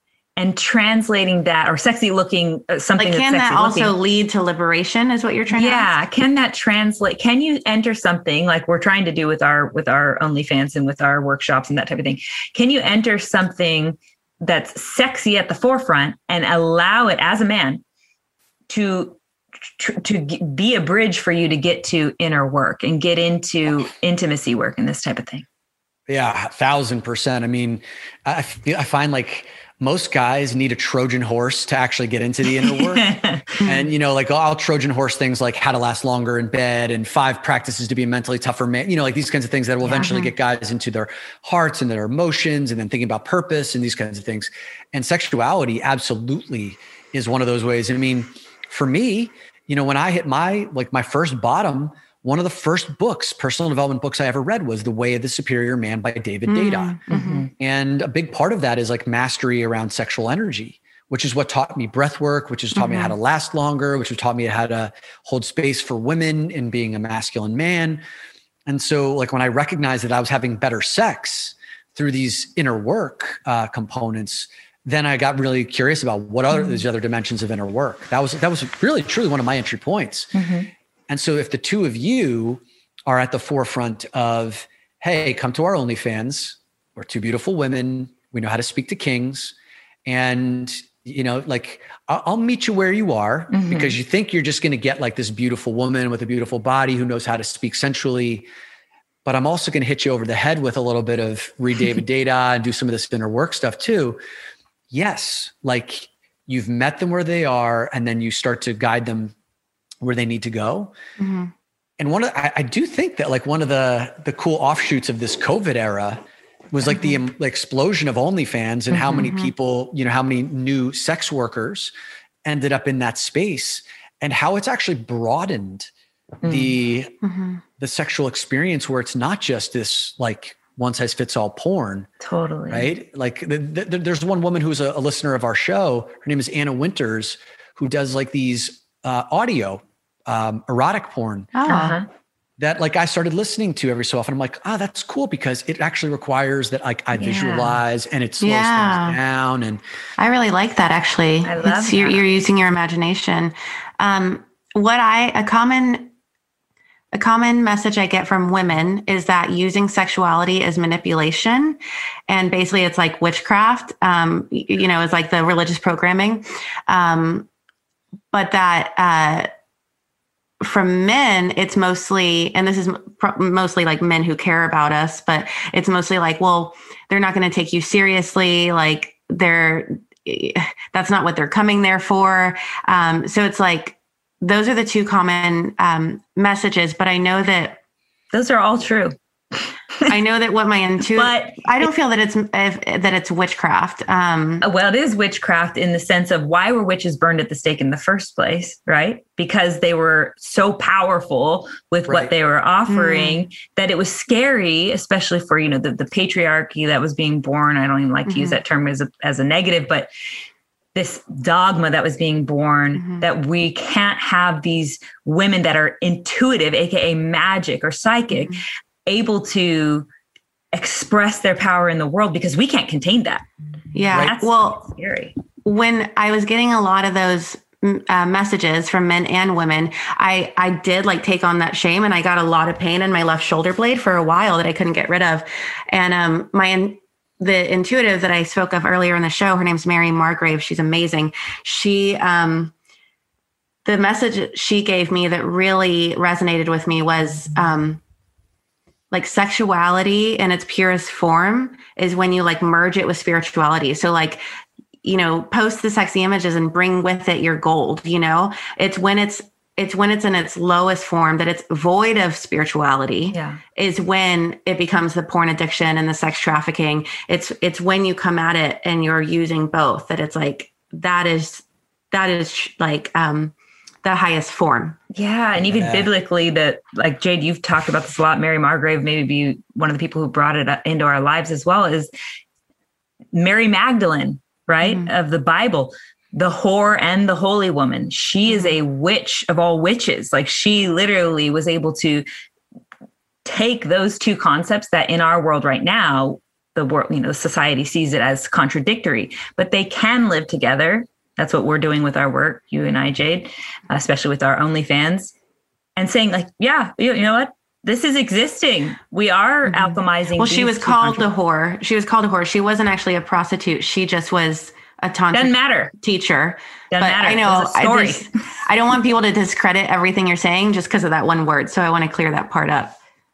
and translating that or sexy looking uh, something like can that also looking. lead to liberation is what you're trying yeah to ask? can that translate can you enter something like we're trying to do with our with our onlyfans and with our workshops and that type of thing can you enter something that's sexy at the forefront and allow it as a man to to be a bridge for you to get to inner work and get into intimacy work and this type of thing yeah thousand percent i mean i, I find like most guys need a Trojan horse to actually get into the inner work. and, you know, like I'll Trojan horse things like how to last longer in bed and five practices to be a mentally tougher man, you know, like these kinds of things that will eventually uh-huh. get guys into their hearts and their emotions and then thinking about purpose and these kinds of things. And sexuality absolutely is one of those ways. I mean, for me, you know, when I hit my, like my first bottom, one of the first books, personal development books I ever read was The Way of the Superior Man by David mm, Deida. Mm-hmm. And a big part of that is like mastery around sexual energy, which is what taught me breath work, which has taught mm-hmm. me how to mm-hmm. last longer, which has taught me how to hold space for women in being a masculine man. And so, like, when I recognized that I was having better sex through these inner work uh, components, then I got really curious about what other mm-hmm. these other dimensions of inner work. That was that was really truly one of my entry points. Mm-hmm. And so if the two of you are at the forefront of, hey, come to our OnlyFans, we're two beautiful women, we know how to speak to kings, and you know, like I'll meet you where you are mm-hmm. because you think you're just going to get like this beautiful woman with a beautiful body who knows how to speak sensually. But I'm also going to hit you over the head with a little bit of read David Deida and do some of this inner work stuff too. Yes, like you've met them where they are, and then you start to guide them where they need to go. Mm-hmm. And one of I, I, do think that like one of the the cool offshoots of this COVID era was like mm-hmm. the explosion of OnlyFans and mm-hmm. how many mm-hmm. people, you know, how many new sex workers ended up in that space and how it's actually broadened mm. the mm-hmm. the sexual experience where it's not just this like one size fits all porn. Totally. Right. Like the, the, there's one woman who's a, a listener of our show. Her name is Anna Winters, who does like these uh, audio um, erotic porn oh. uh-huh. that like I started listening to every so often. I'm like, oh, that's cool because it actually requires that like I yeah. visualize and it slows yeah. things down. And I really like that actually. I love you're, you're, using your imagination. Um, what I a common a common message I get from women is that using sexuality is manipulation, and basically it's like witchcraft. Um, you know, it's like the religious programming. Um, but that uh, from men, it's mostly, and this is mostly like men who care about us, but it's mostly like, well, they're not going to take you seriously. Like they're, that's not what they're coming there for. Um, so it's like, those are the two common um, messages, but I know that those are all true. I know that what my intuition, but I don't feel that it's if, that it's witchcraft. Um, well, it is witchcraft in the sense of why were witches burned at the stake in the first place, right? Because they were so powerful with right. what they were offering mm. that it was scary, especially for you know the, the patriarchy that was being born. I don't even like mm-hmm. to use mm-hmm. that term as a, as a negative, but this dogma that was being born mm-hmm. that we can't have these women that are intuitive aka magic or psychic mm-hmm able to express their power in the world because we can't contain that. Yeah. That's well, scary. When I was getting a lot of those uh, messages from men and women, I I did like take on that shame, and I got a lot of pain in my left shoulder blade for a while that I couldn't get rid of, and um my the intuitive that I spoke of earlier in the show, her name's Mary Margrave. She's amazing. She um the message she gave me that really resonated with me was um like sexuality in its purest form is when you like merge it with spirituality. So like you know, post the sexy images and bring with it your gold, you know? It's when it's it's when it's in its lowest form that it's void of spirituality Yeah. is when it becomes the porn addiction and the sex trafficking it's it's when you come at it and you're using both that it's like that is that is like um the highest form Yeah, and even Yeah. biblically, that like Jade, you've talked about this a lot. Mary Margrave, maybe be one of the people who brought it into our lives as well, is Mary Magdalene, right, Mhm. of the Bible, the whore and the holy woman. She is a witch of all witches. Like she literally was able to take those two concepts that in our world right now, the world, you know, society sees it as contradictory, but they can live together. That's what we're doing with our work, you and I, Jade, especially with our OnlyFans, and saying like, yeah, you, you know what, this is existing. We are Mhm. alchemizing. well she was called a whore she was called a whore she wasn't actually a prostitute she just was a tantra Doesn't matter. teacher Doesn't but matter. I know I, just- I don't want people to discredit everything you're saying just because of that one word. So I want to clear that part up.